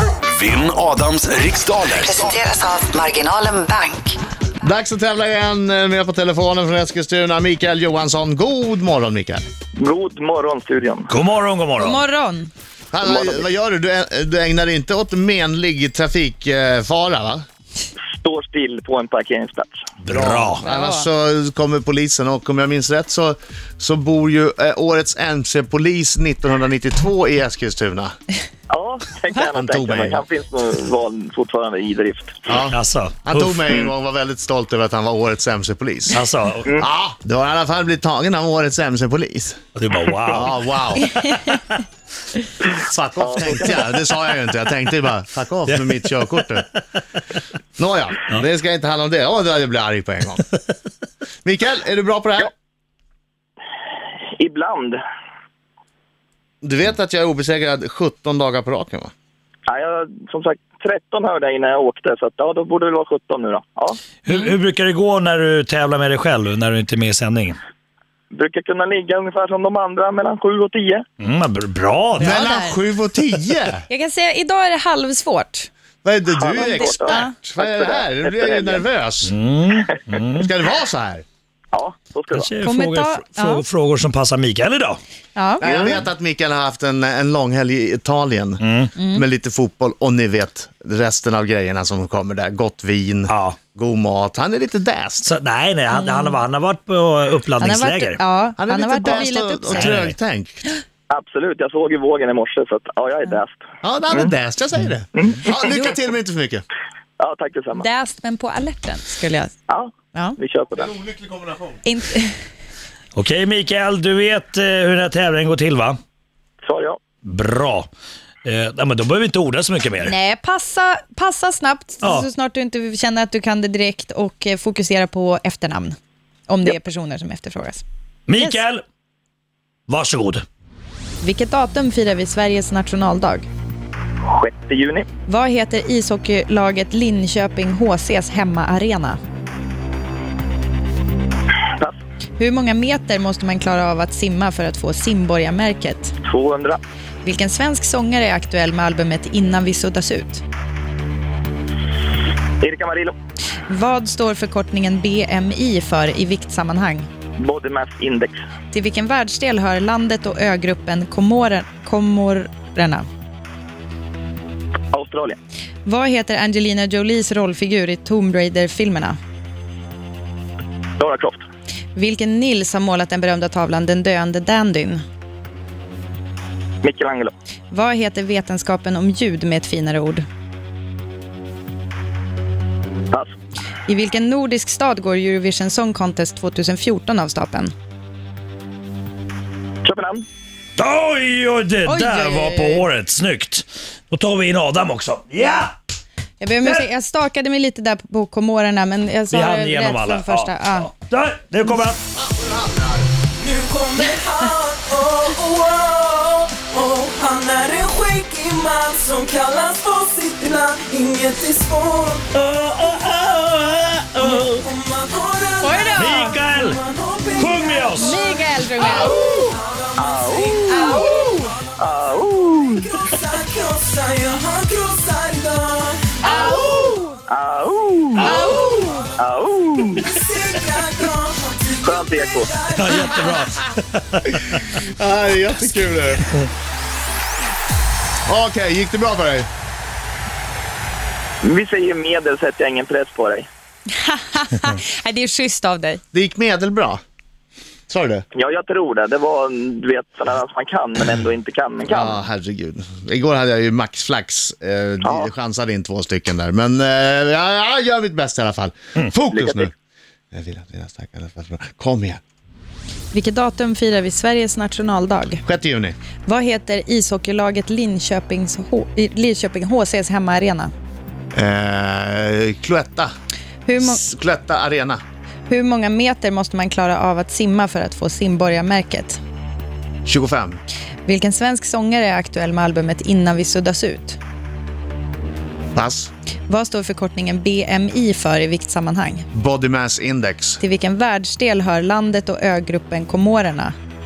Vinn Adams riksdaler. Presenteras av Marginalen Bank. Dags att tävla igen. Eh, Med på telefonen från Eskilstuna, Mikael Johansson. God morgon Mikael! God morgon, studion. God morgon, god God morgon. morgon. Hallå, vad gör du? du? ä- Du ägnar dig inte åt menlig trafikfara va? Står still på en parkeringsplats. Bra. Annars så kommer polisen och om jag minns rätt så, så bor ju eh, årets MC-polis 1992 i Eskilstuna. Ja, det kan jag Han nog tog tänka mig. mig. Han finns nog val fortfarande i drift. Ja. Alltså, Han tog uff. mig en gång och var väldigt stolt över att han var årets MC-polis. Alltså, Ja, du har i alla fall blivit tagen av årets MC-polis. och du bara wow. Ja, Ah, wow. Fuck off tänkte jag. Det sa jag ju inte. Jag tänkte ju bara fuck off med mitt körkort nu. Nåja, det ska inte handla om det. Åh, då jag blir arg på en gång. Mikael, är du bra på det här? Ibland. Du vet att jag är obesegrad 17 dagar på raken va? Ja, jag, som sagt, 13 hörde jag innan jag åkte, så att, ja, då borde det väl vara 17 nu då. Ja. Hur, hur brukar det gå när du tävlar med dig själv, när du inte är med i sändningen? Brukar kunna ligga ungefär som de andra, mellan 7 och 10. Mm, br- bra! Ja, Mellan där. 7 och 10? Jag kan säga idag är det halvsvårt. Vad är det? Du är Ja, ju expert. Vad är det här? Nu blir jag ju nervös. Ska det vara så här? Ja, så ska det vara. Kanske Kommer frågor, ta- fr- frågor, ja. frågor som passar Mikael idag. Ja. Jag Mm. vet att Mikael har haft en, en lång helg i Italien Mm. med lite fotboll och ni vet resten av grejerna som kommer där. Gott vin, Ja. god mat. Han är lite däst. Så, nej, nej, han, han, har, han har varit på Han har varit, uppladdningsläger. ja, Han är han lite har varit och däst vilat upp och, och sig. trögtänkt. Absolut, jag såg ju vågen i morse, så att, ja, jag är däst. Ja, han är Mm. däst, jag säger det. Ja, lycka till men inte för mycket. Ja, tack detsamma. Däst men på alerten skulle jag... Ja, Ja. vi kör på den. Inte... Okej Mikael, du vet eh, hur den här tävlingen går till va? Svar ja. Bra. Eh, nej, men då behöver vi inte orda så mycket mer. Nej, passa, passa snabbt Ja. så snart du inte känner att du kan det direkt och eh, fokusera på efternamn. Om det är personer som efterfrågas. Mikael, varsågod. Vilket datum firar vi Sveriges nationaldag? 6 juni. Vad heter ishockeylaget Linköping HCs hemmaarena? Pass. Hur många meter måste man klara av att simma för att få simborgarmärket? 200. Vilken svensk sångare är aktuell med albumet Innan vi suddas ut? Erik Amarillo. Vad står förkortningen BMI för i viktsammanhang? Body mass index. Till vilken världsdel hör landet och ögruppen Komoren- Komorerna? Australien. Vad heter Angelina Jolies rollfigur i Tomb Raider-filmerna? Lara Croft. Vilken Nils har målat den berömda tavlan Den döende dandyn? Michelangelo. Vad heter vetenskapen om ljud med ett finare ord? Pass. I vilken nordisk stad går Eurovision Song Contest 2014 av stapeln? Köpenhamn. Oj, oj, det Oj, där oj, var oj, på oj. håret. Snyggt. Då tar vi in Adam också. Ja! Jag ber om ursäkt, jag stakade mig lite där på komorerna men jag sa Vi det hann igenom rätt alla. från första. Ja. Ja. Ja. Där, nu kommer han. Nu kommer han, oh, oh, oh, oh. Han är en skäggig man som kallas på sitt namn Inget är svårt Oh, oh, oh, oh, oh. om man har en Oj då! Mikael, man har pengar. sjung med oss! Mikael Rungell! Krossa, krossa, ja han krossar dem Au! Segrar dem Skönt eko. Ja, jättebra. Ja, det är jättekul det. Okej, gick det bra för dig? Vi säger medel, sätter jag ingen press på dig. Nej, det är schysst av dig. Det gick medelbra. Sa du det? Ja, jag tror det. Det var, du vet, sådana man kan men ändå inte kan, men kan. Ja, herregud. Igår hade jag ju maxflax. Eh, Ja. chansade in två stycken där. Men eh, jag, jag gör mitt bästa i alla fall. Fokus Mm. Lycka nu. till. Jag vill att dina stackare ska vara bra. Kom igen. Vilket datum firar vi Sveriges nationaldag? 6 juni. Vad heter ishockeylaget Linköpings H- i- Linköping HCs hemmaarena? Eh, Cloetta. Hur, mo- S- Cloetta Arena. hur många meter måste man klara av att simma för att få simborgarmärket? 25. Vilken svensk sångare är aktuell med albumet Innan vi suddas ut? Pass. Vad står förkortningen BMI för i viktsammanhang? Body Mass Index. Till vilken världsdel hör landet och ögruppen Komorerna?